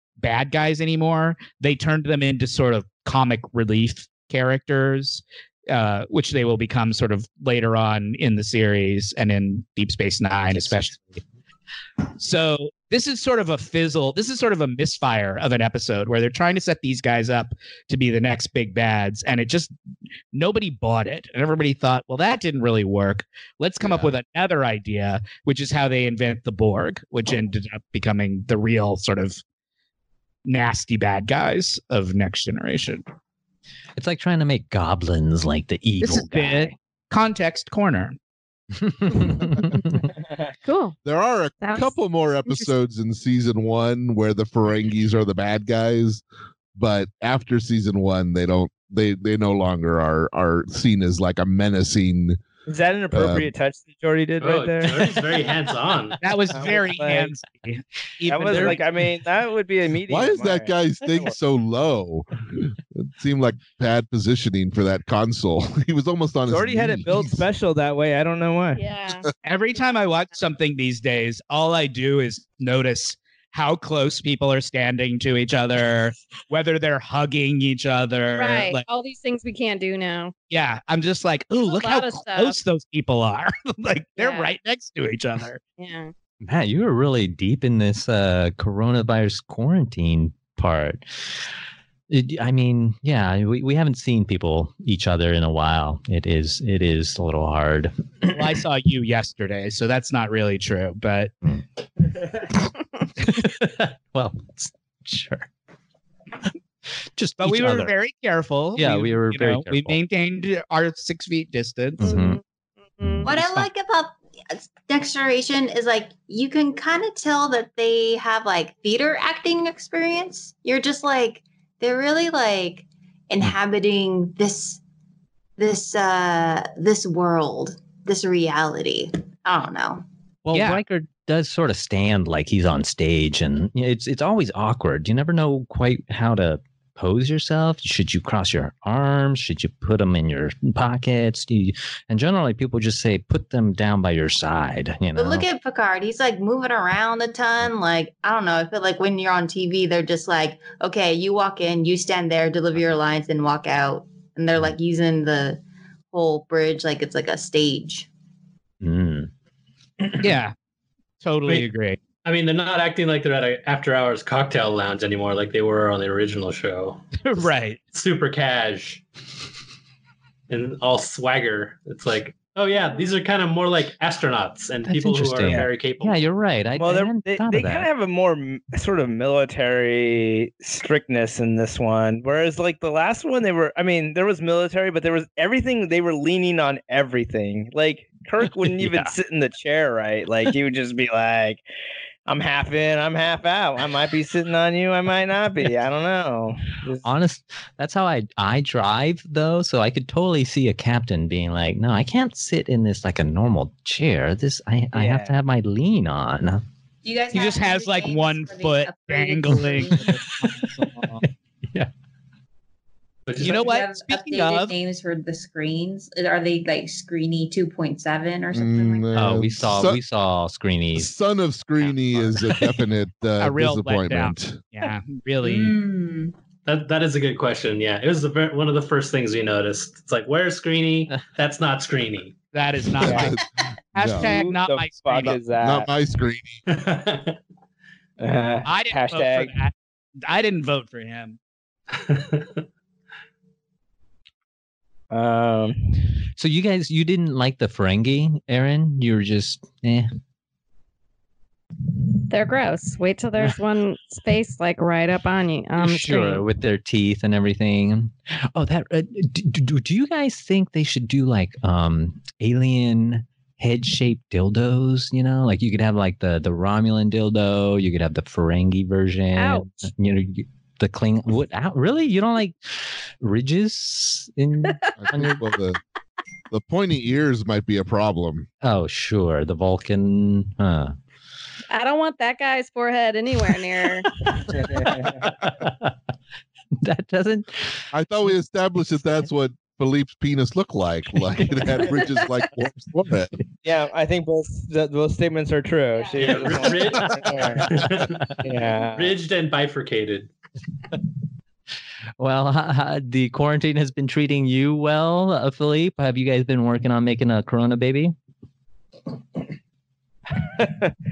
bad guys anymore. They turned them into sort of comic relief characters uh, which they will become sort of later on in the series and in Deep Space Nine, especially. So this is sort of a fizzle. This is sort of a misfire of an episode where they're trying to set these guys up to be the next big bads, and it just nobody bought it, and everybody thought, well, that didn't really work. Let's come up Yeah. with another idea, which is how they invent the Borg, which Oh. ended up becoming the real sort of nasty bad guys of Next Generation. It's like trying to make goblins like the evil This is the context corner. guy. Cool. There are a That was couple more interesting. episodes in season one where the Ferengis are the bad guys, but after season one, they don't. They they no longer are are seen as like a menacing. Is that an appropriate touch that Jordy did Oh, right there? Jordy's very hands on. That was That was very like- handsy. Even that was though- like, I mean, that would be a medium. Why is all that right. guy's thing so low? It seemed like bad positioning for that console. He was almost on. Jordy his had it built knees. special that way. I don't know why. Yeah. every time I watch something these days, all I do is notice how close people are standing to each other, whether they're hugging each other. uh, Right. Like, All these things we can't do now. yeah, I'm just like, ooh, a look how lot of close stuff. those people are. like they're Yeah. right next to each other. Yeah. Matt, you were really deep in this uh, coronavirus quarantine part. It, I mean, yeah, we, we haven't seen people each other in a while. It is it is a little hard. well, I saw you yesterday, so that's not really true. But well, s- sure. Just but each we were other. very careful. Yeah, we were you very We careful. maintained our six feet distance. Mhm. Mhm. What I It's fun. like about Next Generation is like you can kind of tell that they have like theater acting experience. You're just like they're really like inhabiting this this uh this world, this reality. I don't know. Well, Yeah. Riker does sort of stand like he's on stage, and you know, it's it's always awkward. You never know quite how to pose yourself. Should you cross your arms? Should you put them in your pockets? Do you, and generally, people just say put them down by your side. You know, But look at Picard. He's like moving around a Mm. ton. Like, I don't know. I feel like when you're on TV, they're just like, okay, you walk in, you stand there, deliver Mm-hmm. your lines, and walk out. And they're like using the whole bridge like it's like a stage. Mm. Yeah, totally Wait. agree. I mean, they're not acting like they're at an after hours cocktail lounge anymore, like they were on the original show. right. Super cash and all swagger. It's like, oh yeah, these are kind of more like astronauts and That's people who are interesting. very capable. yeah, you're right. I, Oh. well, I they're- hadn't they thought they of that. kind of have a more m- sort of military strictness in this one, whereas like the last one, they were. I mean, there was military, but there was everything. They were leaning on everything. Like Kirk wouldn't even Yeah. sit in the chair, right? Like he would just be like, "I'm half in, I'm half out. I might be sitting on you, I might not be. I don't know." Just- honest that's how i i drive though so i could totally see a captain being like no i can't sit in this like a normal chair this i i have to have my lean on Do you guys He have just has video like games one where they foot upgraded dangling. games? But just You know Do what? have Speaking updated of- names for the screens, are they like Screeny 2.7 or something like Mm, that? oh uh, we saw so- we saw screenies Son of Screeny Yeah. is a definite uh, A real disappointment. Yeah, really. Mm. That that is a good question. Yeah, it was the, ver- one of the first things we noticed. It's like, where's Screeny? That's not Screeny. That is not my hashtag. Who Not the my fuck screen. is that? Not my Screeny. Uh, I didn't vote hashtag. for that. I didn't vote for him. Um, so you guys you didn't like the ferengi aaron you were just eh. They're gross. Wait till there's one space like right up on you. Um, On the sure screen. with their teeth and everything Um, oh that uh, do, do, do you guys think they should do like um alien head shaped dildos you know like you could have like the the romulan dildo you could have the ferengi version Ouch. you know you, the Kling, what? Out, really? You don't like ridges? In I think, well, the, the pointy ears might be a problem. oh, sure, the Vulcan. Huh. I don't want that guy's forehead anywhere near. that doesn't. I thought we established that that's what Philippe's penis looked like. Like it had ridges like Philippe's forehead. yeah, I think both th- both statements are true. She Yeah, doesn't want- Rid- yeah. Ridged and bifurcated. Well, ha- ha- the quarantine has been treating you well, uh, Philippe. Have you guys been working on making a Corona baby?